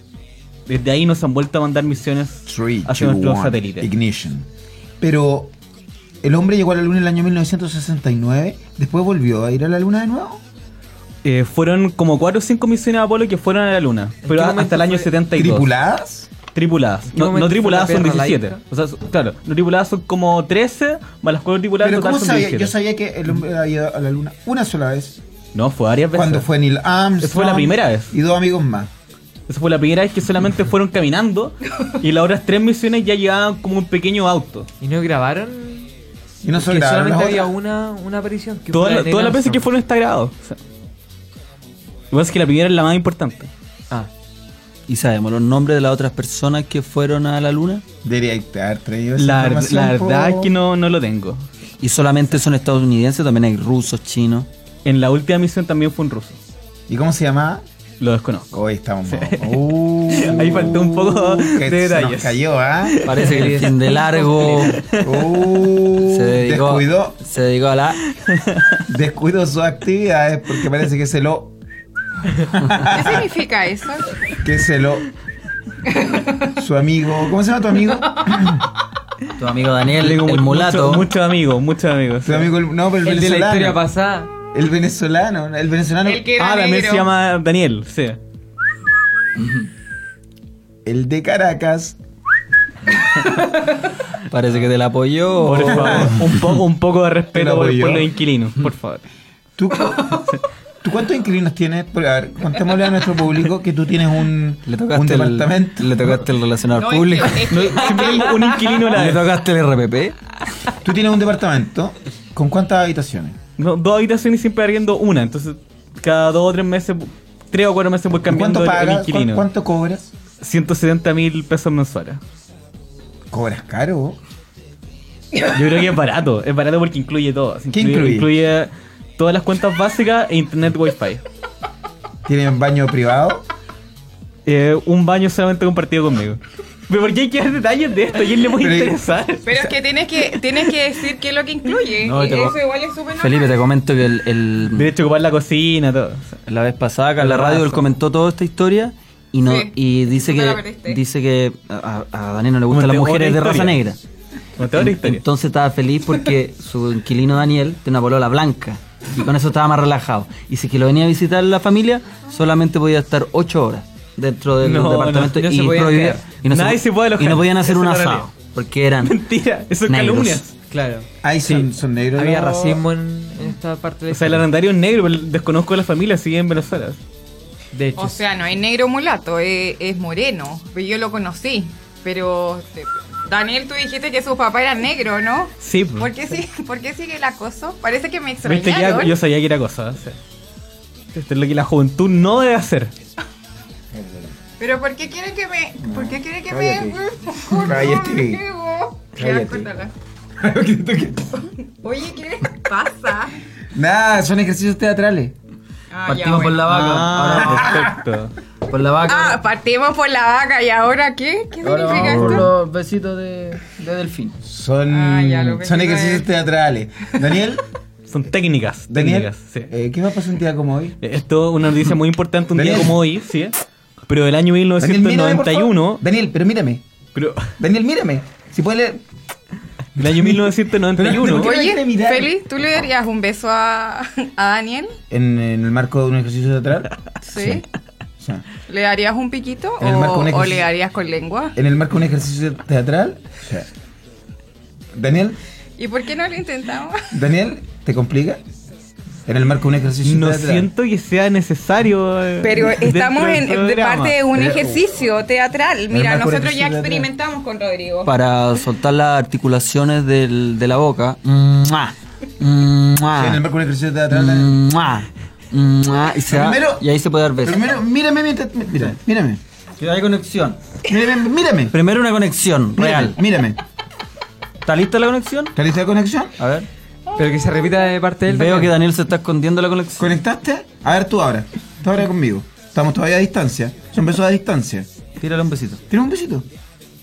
Desde ahí nos han vuelto a mandar misiones hacia nuestro satélite. Ignition. Pero el hombre llegó a la luna en el año 1969, después volvió a ir a la luna de nuevo. Eh, fueron como 4 o 5 misiones Apolo que fueron a la Luna, pero qué hasta el momento año fue 72. ¿Tripuladas? Tripuladas. qué No, momento no fue tripuladas la son perra 17. laica? O sea, son- claro, no tripuladas son como 13, más las 4 tripuladas Pero en total ¿cómo son sabía? 17. Yo sabía que el hombre había ido a la luna una sola vez. No, fue varias veces. Cuando fue Neil Armstrong. Fue la primera vez. Y dos amigos más. Esa fue la primera vez que solamente fueron caminando y las otras tres misiones ya llegaban como un pequeño auto. ¿Y no grabaron? Y no se Porque grabaron solamente había las otras. una, una aparición. que Todas fue la las de todas las Neil veces que Armstrong. fueron está grabado. O sea, lo que pasa es que la primera es la más importante. Ah, ¿Y sabemos los nombres de las otras personas que fueron a la luna? Debería haber traído esa La, ver- información, la verdad es po. que no, no lo tengo. Y solamente son estadounidenses, también hay rusos, chinos. En la última misión también fue un ruso. ¿Y cómo se llamaba? Lo desconozco. Hoy estamos. Uh, Ahí faltó un poco de que se detalles. Nos cayó, ¿ah? parece que El fin de largo Uh, se dedicó, descuidó, se dedicó a la... descuidó sus actividades porque parece que se lo ¿qué significa eso? que se lo su amigo ¿cómo se llama tu amigo? Tu amigo Daniel, el mulato. Muchos amigos, muchos amigos. tu amigo el- no pero el, El de la venezolano historia pasada. el venezolano el venezolano El que era Ah, también negro. se llama Daniel, sí. el de Caracas Parece que te la apoyó. Por favor, un, po- un poco de respeto Pero por, voy por yo. los inquilinos, por favor. ¿tú, ¿tú cuántos inquilinos tienes? Porque, a ver contémosle a nuestro público que tú tienes un, Le un tocaste, el, departamento le tocaste el relacionado No, es público. que- es No, que- siempre hay un inquilino a la Le vez. tocaste el RPP. Eh, tú tienes un departamento ¿con cuántas habitaciones? No, dos habitaciones y siempre arriendo una. Entonces, cada dos o tres meses, tres o cuatro meses voy ¿Y cambiando ¿cuánto el, el pagas? ¿Cu- inquilino. ¿cuánto cobras? 170 mil pesos mensuales. ¿cobras caro? vos? Yo creo que es barato. Es barato porque incluye todo. Así ¿Qué incluye? incluye? Incluye todas las cuentas básicas e internet wifi. ¿tienes un baño privado? Eh, un baño solamente compartido conmigo. Pero ¿por qué hay que dar detalles de esto? ¿A quién le puede Pero- interesar? Pero es que tienes que, tienes que decir qué es lo que incluye. No, y te- eso igual es súper Felipe, te comento que el, el- Derecho a ocupar la cocina, todo. O sea, la vez pasada acá en la radio él comentó toda esta historia y no Sí, y dice no te la que perdiste. dice que a, a- a Daniel no le Como gustan las te- mujeres otra de raza historia. negra. como toda la historia. Entonces estaba feliz porque su inquilino Daniel tiene una polola blanca. Y con eso estaba más relajado. Y si que lo venía a visitar la familia, solamente podía estar ocho horas dentro del No, no, departamento no y se podían prohibía- quedar. y no Nadie se puede alojar. y no podían hacer Esa un es la asado. Porque eran. Mentira, eso es Negros. calumnias. Claro. Ahí son, son negros. Había los- racismo en, en esta parte de O sea, el arrendario es negro, pero desconozco a la familia, sigue en Venezuela. De hecho. O sea, no es negro mulato, es, es moreno. Pero Yo lo conocí, pero te- Daniel, tú dijiste que su papá era negro, ¿no? Sí, Mm. po. ¿Por qué, sí, ¿Por qué sigue el acoso? Parece que me Viste, ya- extrañaron. yo sabía que era cosa. o sea. Esto es lo que la juventud no debe hacer. Pero ¿por qué quiere que me... ¿Por qué quiere que Cállate. me... Por favor, Cállate. amigo. Cállate. Ya, cuéntala. Oye, ¿qué les pasa? Nada, son ejercicios teatrales. Ah, ya, bueno. Partimos por la vaca. Ah, perfecto. Ahora, por la vaca. Ah, partimos por la vaca y ahora qué? ¿Qué ahora significa vamos por esto? los besitos de, de delfín. Son, Ah, ya, lo que son te iba a ejercicios decir. teatrales. Daniel, Son técnicas. Daniel, Técnicas, sí. eh, ¿qué más pasó un día como hoy? Esto es una noticia muy importante un día Daniel. como hoy, sí. Pero del año Daniel, mírame, por favor. 1991. Daniel, pero mírame. Pero Daniel, mírame. Si puedes leer. del año 1991. ¿Por qué no quiere Oye, mirar? Feli, ¿tú le darías un beso a, a Daniel? En, en el marco de un ejercicio teatral. ¿Sí? O sea, ¿Le darías un piquito En el marco de o, un o ejercicio. le darías con lengua? en el marco de un ejercicio teatral. O sea, Daniel, ¿Y por qué no lo intentamos? Daniel, ¿te complica? En el marco de un ejercicio No teatral. siento que sea necesario. eh, Pero dentro estamos del en, de programa. parte de un Pero- ejercicio teatral. Mira, marco de nosotros ya oh. ejercicio teatral. experimentamos con Rodrigo. Para soltar las articulaciones del- de la boca. ¡Mua! ¡Mua! Sí, en el marco de un ejercicio teatral. Ah. Daniel. ¡Mua! ¡Mua! Y, se da- Primero- y ahí se puede dar besos. Primero, mírame mientras. Mira, mírame. hay conexión. Mírame, mírame. Primero una conexión real. Mírame. mírame. ¿Está lista la conexión? ¿Está lista la conexión? Ah. A ver. Pero que se repita de parte de él. Veo también. que Daniel se está escondiendo la conexión. ¿Conectaste? A ver tú ahora. Tú ahora conmigo. Estamos todavía a distancia. Son besos a distancia. Tírale un besito. ¿Tienes un besito?